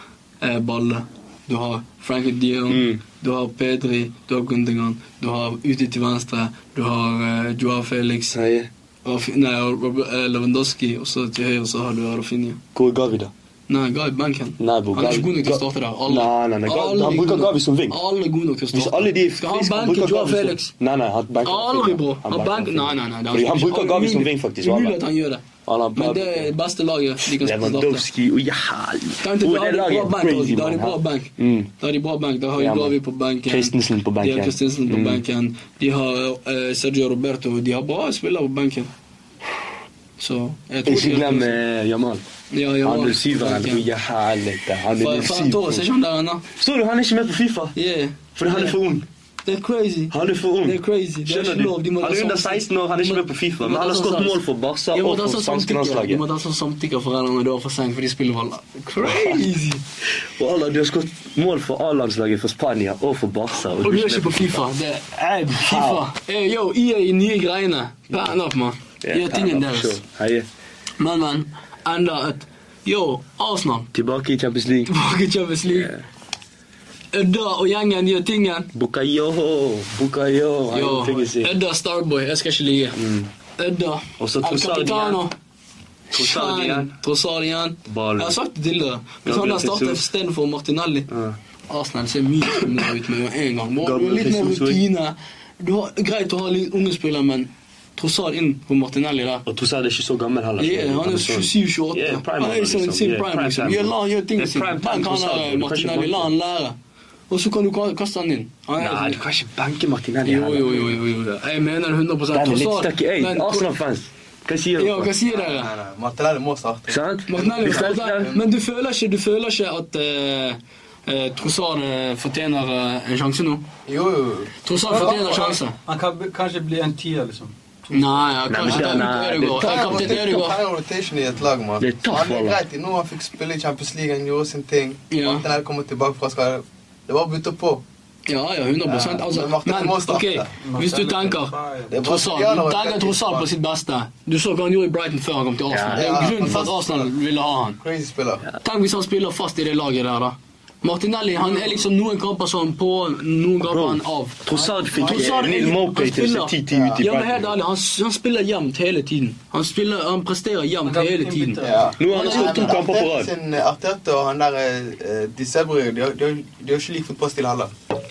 eh, Balle. Du har Frankie Dion, Mm. du har Pedri, du har Gundogan, du har ute til venstre, du har eh, Joao Felix, Heie. Raf- nei, Rob- eh, Lewandowski, og så til høyre så har du Rafinha. Hvor er Gavi, da? Nei, Guy Banken. Nei, bror. Han er ikke Gavi- god nok til å Ga- starte der. Nei, nei, nei. Gavi- alle han er bruker gode nok. Gavi som ving. Alle er gode nok til å starte. Hvis alle de er Skal friske, han banke Joao Felix? Nei, nei, han banker Aldri, bror. Han banker Felix. Nei, nei, nei. det er Fordi han ikke- bruker Gavi som umulig- wing, faktisk. og han Umulig at banker. han gjør det. Han har Men bare- det er det beste laget de kan starte. Lewandowski og jævlig. Kan ikke- Bror, Da har det de laget bra er benk. crazy, også. Da har de mann. bra benk. Mm. Da har de bra benk. Da har Ja, de man. Gavi på benken. Christensen på benken. De har Christensen på Mm. benken. De har eh, Sergio Roberto. De har bra spillere på benken. Så jeg tror Ikke de har- glem eh, Jamal. ja, ja, Han er på syveren. benken. og jævlig, da. Han For er faen, Torres syv. er ikke han der ennå. Så du, han er ikke med på Fifa. Yeah. Fordi han er for ung. Det er crazy. Han er for ung. Det er crazy. Det er Skjønner ikke du? lov. De må Han ta er under sam- 16 år, han er ikke med på Fifa. De må Men ta han har sånn skåret sam- mål for Barca De må og ta for spanske sånn samtykke. De landslaget. må ta sånn samtykke for foreldrene da for sent, for de spiller vel Crazy! Og Allah, du har skåret mål for A-landslaget for Spania og for Barca. Og du er er ikke på Fifa. Det er Fifa. Ah. Eh, yo, EA er nye greiene. Pan up, mann. Ja, Gjør tingen ja, sure. deres. Heie. Men, men. Enda et Yo, Arsenal. Tilbake i Champions League. Tilbake i Champions League. Ødda og gjengen gjør tingen. Bukayo, Bukayo. Han Yo, gjorde tingen sin. Ødda Starboy. Jeg skal ikke lyve. Ødda. Mm. Og så El Trossard Capitano. igjen. Trossard igjen. Fan, Trossard igjen. Ballen. Jeg har sagt det til dere. Hvis han Gabriel der starter Jesus. istedenfor Martinelli Ja. Arsenal ser mye kulere ut med en gang. Må- Du Gabriel har litt mer Jesus også. rutine. Du har, greit å ha litt unge spillere, men Trossard inn på Martinelli der. Og Trossard er ikke så gammel heller. Yeah, han er sånn- 27-28. Yeah, prime han er alder, liksom, liksom. sin Yeah, prime, prime liksom. time. Ja, la han gjøre Det tingene er sine. prime time Bank han Trossard, der, du kan ikke Martinelli. La banke. han lære. Og så kan du ka- kaste han inn. Han er- Nei, du kan ikke banke Martinelli. jo, heller. jo, jo, jo, jo. Jeg mener det 100 Den er litt Trossard- stuck i øyet. men- Arsenal-fans. Hva sier Ja, hva dere? sier dere? Nei, nei, Martinelli må starte. Sant? Martinelli, Vi følte Martinelli. den. Men du føler ikke, du føler ikke at eh, eh, Trossard eh, fortjener eh, en sjanse nå? Jo, jo. Trossard fortjener en sjanse. Han kan b- kanskje bli en tier, liksom. Nei, jeg Nei, kan men ikke det- ta nei, det- ut Ødegaard. Eh, Kaptein Han Ødegaard. er rotation i et lag, mann. Det er tøft, Han er Wallah. greit i nå. Han fikk spille i Champions League, han gjorde sin ting. Ja. Martinelli kommer tilbake fra skade. Det var å bytte på. Ja, ja, 100 altså, Men Martinelli Men må starte. ok, hvis du tenker Det er Trossard brasilianer du og tenker atletisk, Trossard på mann. sitt beste. Du så hva han gjorde i Brighton før han kom til Ja. Arsenal. Det er Ja. jo grunnen for at Arsenal ville ha han. Crazy spiller. Tenk hvis han spiller fast i det laget der, da. Martinelli han er liksom noen kamper sånn på, noen kamper han av. Trossard fikk Trossard eh, Neil er- Mopay han til spiller- sin 10-10 ute i Ja, men helt Brighton. ærlig, han, han spiller jevnt hele tiden. Han, spiller, han presterer jevnt Han kan hele bli tiden. innbytter. Ja. Nå har han slått to Men kamper på Arteta rad. sin- Arteta og han der eh, Di Sebrio, de har de har- de har ikke lik fotballstil heller.